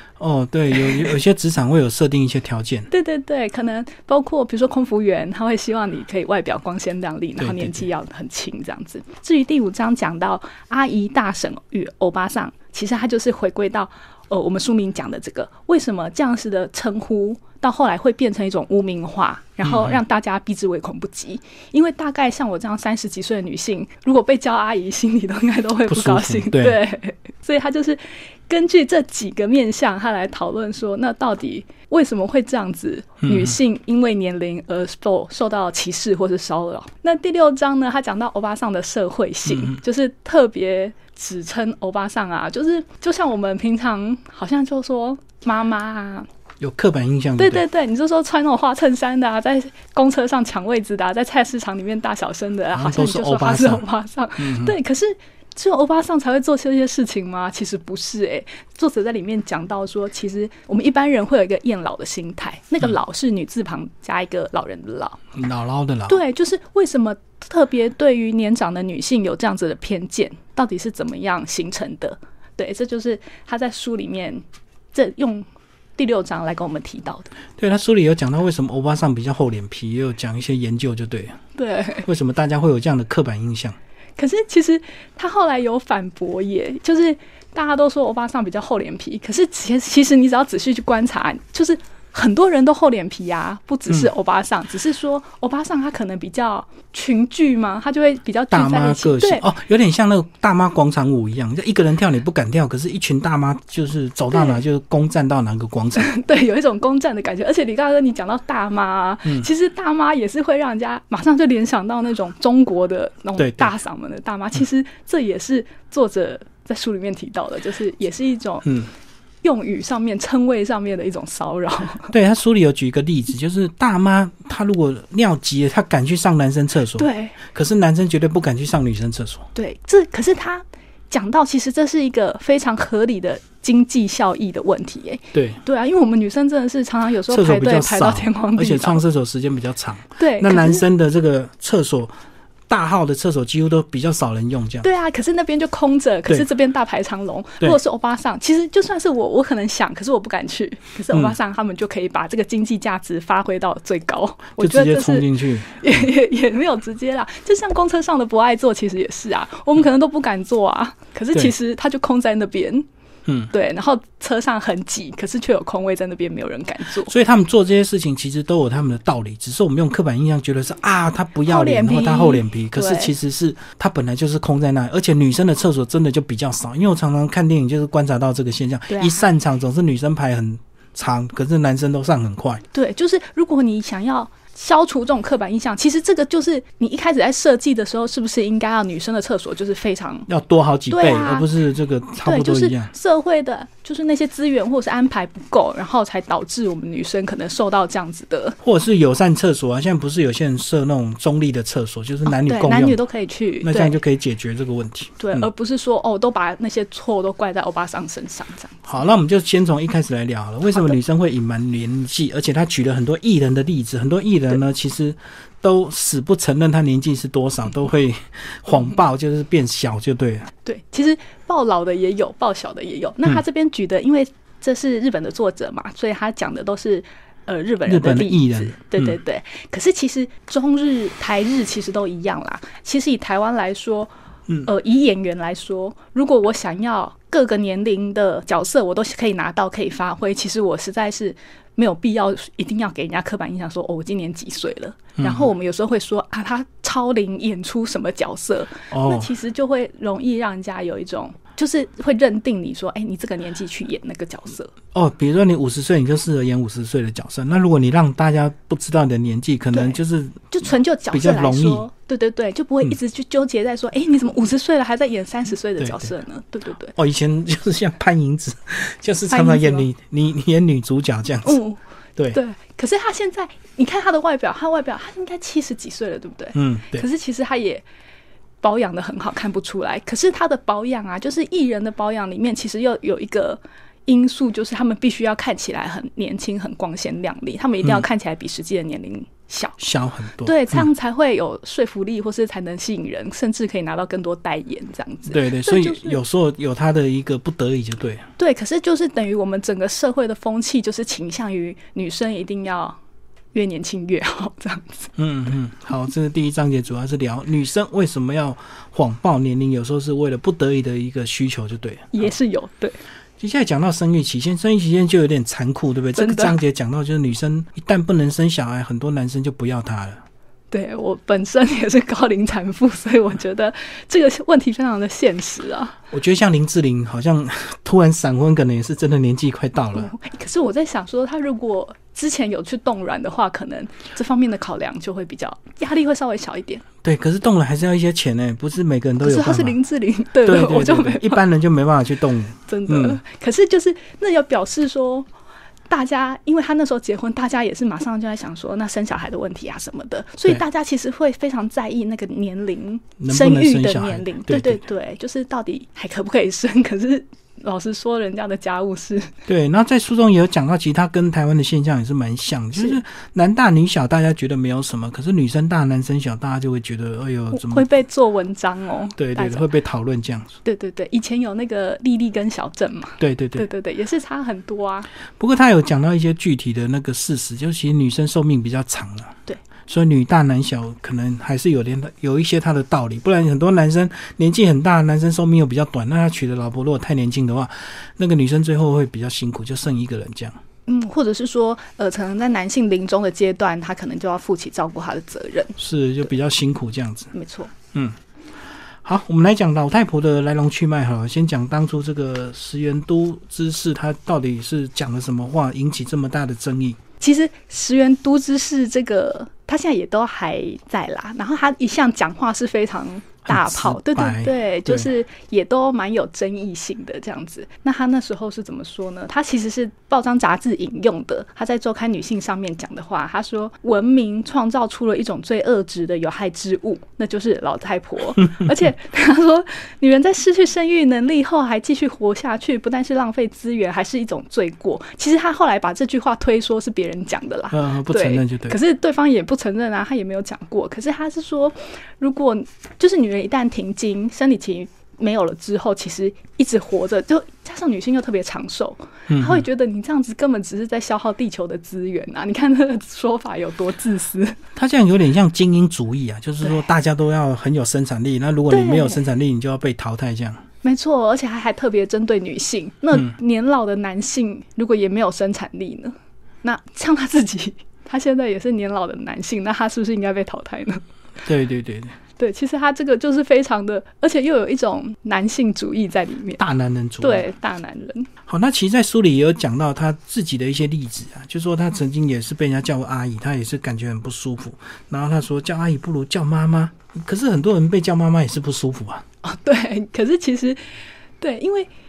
哦，对，有有有些职场会有设定一些条件。对对对，可能包括比如说空服员，他会希望你可以外表光鲜亮丽，然后对对年对纪要很轻这样子。至于第五章讲到阿姨、大婶与欧巴桑，其实它就是回归到呃我们书名讲的这个，为什么这样式的称呼到后来会变成一种污名化，然后让大家避之唯恐不嗯及。因为大概像我这样三十几岁的女性，如果被叫阿姨，心里都应该都会不舒高服兴。嗯对对，所以他就是根据这几个面向，他来讨论说，那到底为什么会这样子？女性因为年龄而受受到歧视或是骚扰。那第六章呢，他讲到欧巴桑的社会性，就是特别指称欧巴桑啊，就是就像我们平常好像就说妈妈啊，有刻板印象就对对对对，你就说穿那种花衬衫的啊，在公车上抢位置的啊，在菜市场里面大小声的啊，好像好像嗯都你是就说他是欧欧巴嗯巴桑。对，可是只有欧巴桑才会做这些事情吗？其实不是诶、作者在里面讲到说，其实我们一般人会有一个厌老的心态，那嗯个老是女字旁加一个老人的老。对，姥姥的姥。对，就是为什么特别对于年长的女性有这样子的偏见，到底是怎么样形成的？对，这就是他在书里面这用第六章来跟我们提到的。对他书里有讲到为什么欧巴桑比较厚脸皮，也有讲一些研究，就对了。对，为什么大家会有这样的刻板印象？可是其实他后来有反驳耶，就是大家都说欧巴桑比较厚脸皮，可是其其实你只要仔细去观察，就是很多人都厚脸皮啊，不只是欧巴嗯桑，只是说欧巴桑他可能比较群聚嘛，他就会比较聚大在妈一个起。性对， 哦，有点像那个大妈广场舞一样，就一个人跳你不敢跳，可是一群大妈就是走到嗯哪就攻占到哪个广 场。对，有一种攻占的感觉。而且李大哥，你讲到大妈啊、嗯其实大妈也是会让人家马上就联想到那种中国的那对种对大嗓门的大妈。其实这也是作者在书里面提到的，就是也是一种嗯，用语上面、称谓上面的一种骚扰。对他书里有举一个例子，就是大妈她如果尿急了，她敢去上男生厕所，对可是男生绝对不敢去上女生厕所。对，这可是他讲到，其实这是一个非常合理的经济效益的问题耶。对，对啊，因为我们女生真的是常常有时候厕所排比较队排少到天荒，而且地老上。厕所时间比较长。对，那可男是生的这个厕所大号的厕所几乎都比较少人用，这样。对啊，可是那边就空着，可是对这边大排长龙。对如果是欧巴桑，其实就算是我，我可能想，可是我不敢去。可嗯是欧巴桑他们就可以把这个经济价值发挥到最高，我就觉直得接这冲是进去， 也也也没有直接啦。就像公车上的不爱坐，其实也是啊，我们可能都不敢坐啊。可是对其实它就空在那边，嗯，对，然后车上很挤，可是却有空位在那边，没有人敢坐。所以他们做这些事情其实都有他们的道理，只是我们用刻板印象觉得是啊，他不要脸，厚脸皮然后他厚脸皮，可是对其实是他本来就是空在那里，而且女生的厕所真的就比较少，因为我常常看电影就是观察到这个现象，对啊一散场总是女生排很长，可是男生都上很快，对，就是如果你想要消除这种刻板印象，其实这个就是你一开始在设计的时候，是不是应该要女生的厕所就是非常要多好几倍，对啊而不是这个差对，不就多是一样。社会的，就是那些资源或者是安排不够，然后才导致我们女生可能受到这样子的。或者是友善厕所啊，现在不是有些人设那种中立的厕所，就是男女哦对，共男女用，都可以去，那这对样就可以解决这个问题。对，嗯而不是说哦，都把那些错都怪在欧巴桑身上这样。好，那我们就先从一开始来聊好了。为什么女生会隐瞒年纪？而且她举了很多艺人的例子，很多艺人呢，其实都死不承认她年纪是多少，都会谎报，就是变小就对了。对，其实报老的也有，报小的也有。那他嗯这边举的，因为这是日本的作者嘛，所以他讲的都是呃日本日人本的艺例子。人，对对嗯对，可是其实中日台日其实都一样啦。其实以台湾来说，嗯呃，以演员来说，如果我想要各个年龄的角色我都是可以拿到可以发挥，其实我实在是没有必要一定要给人家刻板印象说哦，我今年几岁了。嗯然后我们有时候会说啊，他超龄演出什么角色，那哦，其实就会容易让人家有一种就是会认定你说，哎，你这个年纪去演那个角色。哦，比如说你五十岁，你就适合演五十岁的角色。那如果你让大家不知道你的年纪，可能对就是就纯就角比色较来容易说，对对对，就不会嗯一直去纠结在说，哎、你怎么五十岁了还在演三十岁的对角色呢？对对对，哦，以前就是像潘迎紫， 就是潘常常迎紫演吗你你你演女主角这样子。嗯，对，对。可是他现在，你看他的外表，他外表他应该七十几岁了，对不对？嗯，对可。是其实他也保养的很好，看不出来。可是他的保养啊，就是艺人的保养里面，其实又有一个因素，就是他们必须要看起来很年轻、很光鲜亮丽，他们一定嗯要看起来比实际的年龄小。小很多，对，这嗯样才会有说服力，或是才能吸引人，甚至可以拿到更多代言这样子。对对，这所以就是有时候有他的一个不得已就对了。对，可是就是等于我们整个社会的风气就是倾向于女生一定要越年轻越好这样子。嗯嗯，好，这是第一章节，主要是聊女生为什么要谎报年龄，有时候是为了不得已的一个需求，就对了。也是有对，接下来讲到生育期限，生育期限就有点残酷，对不对？这真个的章节讲到就是女生一旦不能生小孩，很多男生就不要她了。对我本身也是高龄产妇，所以我觉得这个问题非常的现实啊。我觉得像林志玲，好像突然闪婚，可能也是真的年纪快到了。嗯可是我在想说，她如果之前有去冻卵的话，可能这方面的考量就会比较压力会稍微小一点。对，可是动了还是要一些钱呢、不是每个人都可有是办法。她是林志玲，对对对我就对没对一般人就没办法去动。真的。嗯可是就是那要表示说，大家因为他那时候结婚，大家也是马上就在想说那生小孩的问题啊什么的，所以对大家其实会非常在意那个年龄嗯能不能育生的小孩年龄，对对对对，就是到底还可不可以生？可是老实说，人家的家务事，对，然后在书中也有讲到，其实它跟台湾的现象也是蛮像的，就是是男大女小，大家觉得没有什么，可是女生大男生小，大家就会觉得，哎呦，怎么会？被做文章哦。对大对，家会被讨论这样子。对对对，以前有那个丽丽跟小郑嘛，对对对对。对对，也是差很多啊。不过他有讲到一些具体的那个事实，就是其实女生寿命比较长了、对。所以女大男小可能还是有点有一些他的道理，不然很多男生年纪很大，男生寿命又比较短，那他娶的老婆如果太年轻的话，那个女生最后会比较辛苦，就剩一个人这样。嗯，或者是说，呃，可能在男性临终的阶段，他可能就要负起照顾他的责任，是就比较辛苦这样子。没错。好，我们来讲老太婆的来龙去脉好了。先讲当初这个石原都知事，她到底是讲了什么话，引起这么大的争议？其实石原都知事这个，他现在也都还在啦。然后他一向讲话是非常大炮，很对对直白对对，就是也都蛮有争议性的这样子。那他那时候是怎么说呢？他其实是报章杂志引用的，他在周刊女性上面讲的话，他说：“文明创造出了一种最恶质的有害之物，那就是老太婆。 而且他说，女人在失去生育能力后还继续活下去，不但是浪费资源，还是一种罪过。”其实他后来把这句话推说是别人讲的啦，呃，不承认就对可。是对方也不承认啊，他也没有讲过。可是他是说，如果就是女人一旦停经，生理期没有了之后，其实一直活着，就加上女性又特别长寿，嗯她会觉得你这样子根本只是在消耗地球的资源啊！你看这个说法有多自私。他这样有点像精英主义啊，就是说对大家都要很有生产力，那如果你对没有生产力，你就要被淘汰这样。没错，而且还还特别针对女性。那嗯年老的男性如果也没有生产力呢？那像他自己， 他现在也是年老的男性，那他是不是应该被淘汰呢？ 对对对对，对，其实他这个就是非常的，而且又有一种男性主义在里面。大男人主义。对，大男人，好，那其实，在书里也有讲到他自己的一些例子啊，就说他曾经也是被人家叫过阿姨，他也是感觉很不舒服。然后他说叫阿姨不如叫妈妈，可是很多人被叫妈妈也是不舒服啊。 对。可是其实，对，因为